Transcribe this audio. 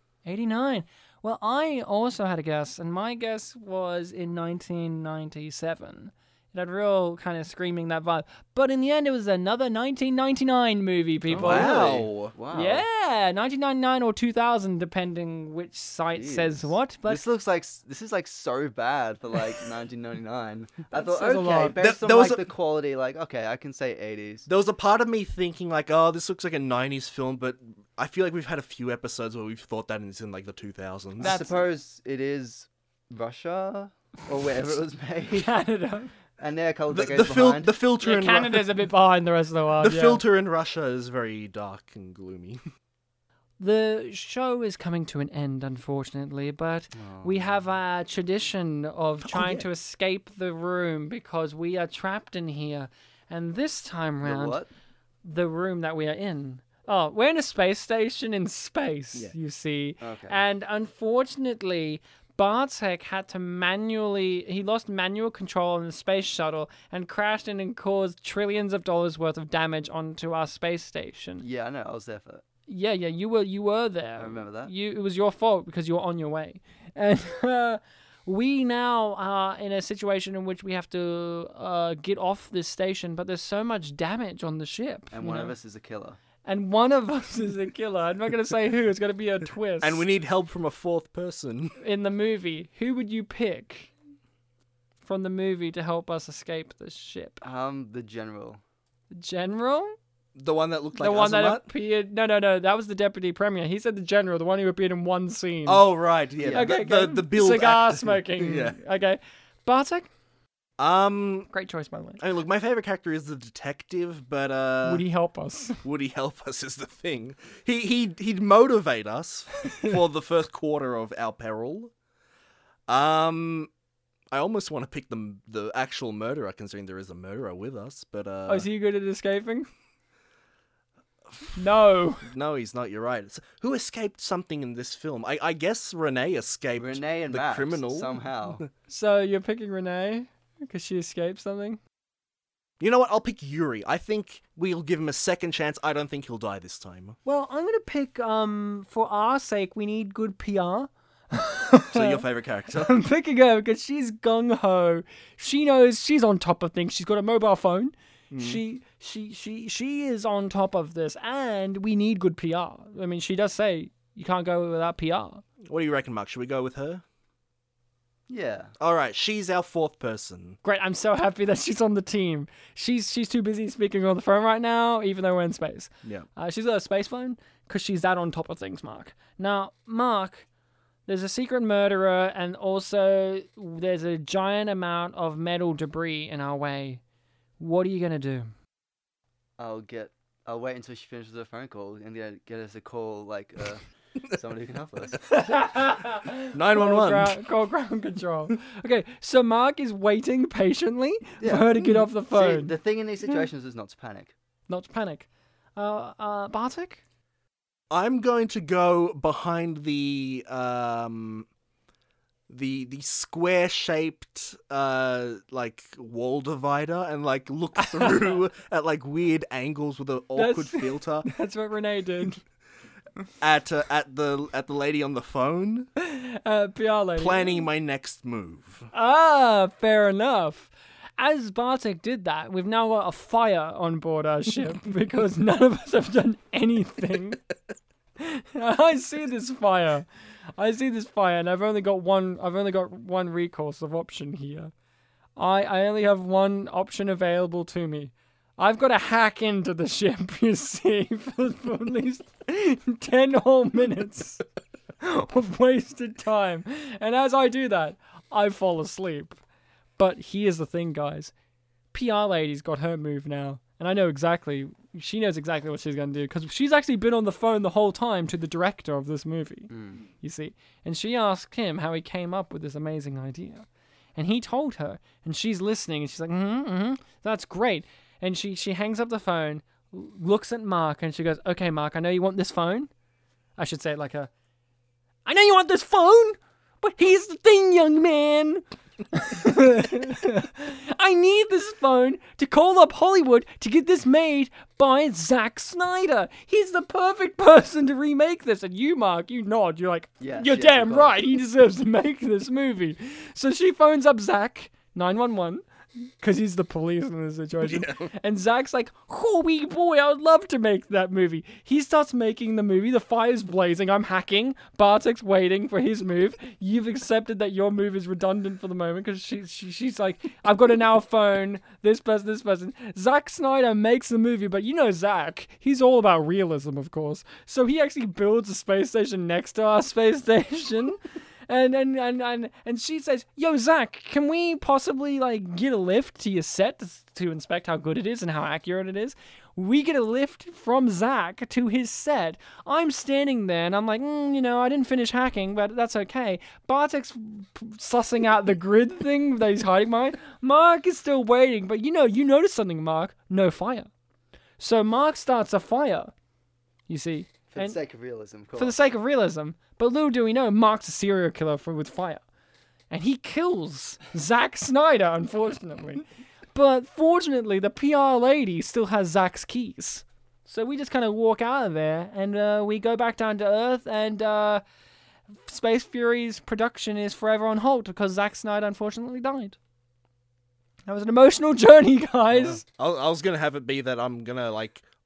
89. Well, I also had a guess, and my guess was in 1997. It had real kind of screaming that vibe. But in the end, it was another 1999 movie, people. Oh, wow. Wow. Yeah, 1999 or 2000, depending which site says Jeez. what. But this looks like s- this is like so bad for like 1999. I That thought says a okay, lot. based There- on there was like a- the quality, like okay, I can say 80s. There was a part of me thinking like, oh, this looks like a '90s film, but I feel like we've had a few episodes where we've thought that and it's in like the 2000s. I suppose it is Russia or wherever it was made, Canada. and they're a couple the, decades the, fil- behind. the filter Yeah, in Ru- Canada's a bit behind the rest of the world. the yeah. filter in Russia is very dark and gloomy. The show is coming to an end, unfortunately, but Oh. we have a tradition of trying to escape the room because we are trapped in here. And this time The round, what? the room that we are in. Oh, we're in a space station in space, you see. Okay. And unfortunately, Bartek had to manually, he lost manual control on the space shuttle and crashed in and caused trillions of dollars worth of damage onto our space station. Yeah, I know. I was there for. Yeah, yeah, you were you were there. I remember that. You it was your fault because you were on your way. And uh, we now are in a situation in which we have to uh, get off this station, but there's so much damage on the ship. And you one know? of us is a killer. and one of us is a killer. I'm not gonna say who. It's gonna be a twist. And we need help from a fourth person. in the movie, who would you pick from the movie to help us escape the ship? Um, the general. The general? The one that looked like the one that Azamat? appeared? No, no, no. That was the deputy premier. He said the general, the one who appeared in one scene. Oh right, yeah. Yeah, okay, the, the okay. the build cigar act- smoking. yeah. Okay. Bartek, Um. great choice by the way. I mean, look, my favorite character is the detective, but uh, Would he help us? would he help us is the thing. He he he'd motivate us for the first quarter of our peril. Um I almost want to pick the the actual murderer considering there is a murderer with us, but uh oh, is he good at escaping? no. no, he's not, you're right. It's- who escaped something in this film? I, I guess Renee escaped Renee and the Max criminal somehow. So you're picking Renee because she escaped something. You know what? I'll pick Yuri. I think we'll give him a second chance. I don't think he'll die this time. Well, I'm gonna pick. Um, for our sake, we need good PR. So your favorite character? I'm picking her because she's gung ho. She knows she's on top of things. She's got a mobile phone. She she she she is on top of this, and we need good PR. I mean, she does say you can't go without PR. what do you reckon, Mark? Should we go with her? yeah. All right, she's our fourth person. Great, I'm so happy that she's on the team. She's she's too busy speaking on the phone right now, even though we're in space. Yeah. Uh, she's got a space phone because she's that on top of things, Mark. Now, Mark, there's a secret murderer, and also there's a giant amount of metal debris in our way. What are you gonna do? I'll get. I'll wait until she finishes her phone call and get, get us a call like uh, somebody who can help us. 911. Call ground, call ground control. okay, so Mark is waiting patiently Yeah. for her to get off the phone, See, the thing in these situations is not to panic. not to panic. Uh, uh, Bartek. I'm going to go behind the um the the square shaped uh like wall divider and like look through at like weird angles with an awkward That's- filter That's what Renee did. at uh, at the at the lady on the phone Uh, PR lady. planning my next move. Ah, fair enough. As Bartek did that, we've now got a fire on board our ship because none of us have done anything. I see this fire. I see this fire, and I've only got one. I've only got one recourse of option here. I I only have one option available to me. I've got to hack into the ship, you see, for, for at least ten whole minutes of wasted time. And as I do that, I fall asleep. But here's the thing, guys. PR lady's got her move now, and I know exactly. She knows exactly what she's going to do because she's actually been on the phone the whole time to the director of this movie. You see, and she asked him how he came up with this amazing idea, and he told her, and she's listening, and she's like, "Mm-hmm, mm-hmm that's great." And she she hangs up the phone, l- looks at Mark, and she goes, "Okay, Mark, I know you want this phone." I should say it like a, "I know you want this phone." But here's the thing, young man. I need this phone to call up Hollywood to get this made by Zack Snyder. He's the perfect person to remake this. And you, Mark, you nod. You're like, Yes, you're yes, of damn course." right. He deserves to make this movie. So she phones up Zack, 911. because he's the police in this situation. And Zach's like, "Hooey boy, I would love to make that movie." He starts making the movie. The fire's blazing. I'm hacking. Bartek's waiting for his move. You've accepted that your move is redundant for the moment because she, she she's like, "I've got to now phone this person, this person." Zack Snyder makes the movie, but you know Zach, he's all about realism, of course. So he actually builds a space station next to our space station. and and and and, and she says, "Yo, Zach, can we possibly like get a lift to your set to, to inspect how good it is and how accurate it is?" We get a lift from Zach to his set. I'm standing there and I'm like, mm, you know, I didn't finish hacking, but that's okay. Bartek's p- sussing out the grid thing that he's hiding behind. Mark is still waiting, but you know, you notice something, Mark. No fire. So Mark starts a fire. You see, For and- the sake of realism, of course. for the sake of realism. But little do we know, Mark's a serial killer for, with fire. And he kills Zack Snyder, unfortunately. but fortunately, the PR lady still has Zack's keys. So we just kind of walk out of there and uh, we go back down to Earth, and uh, Space Fury's production is forever on hold because Zack Snyder unfortunately died. That was an emotional journey, guys. I, I was gonna have it be that I'm gonna like,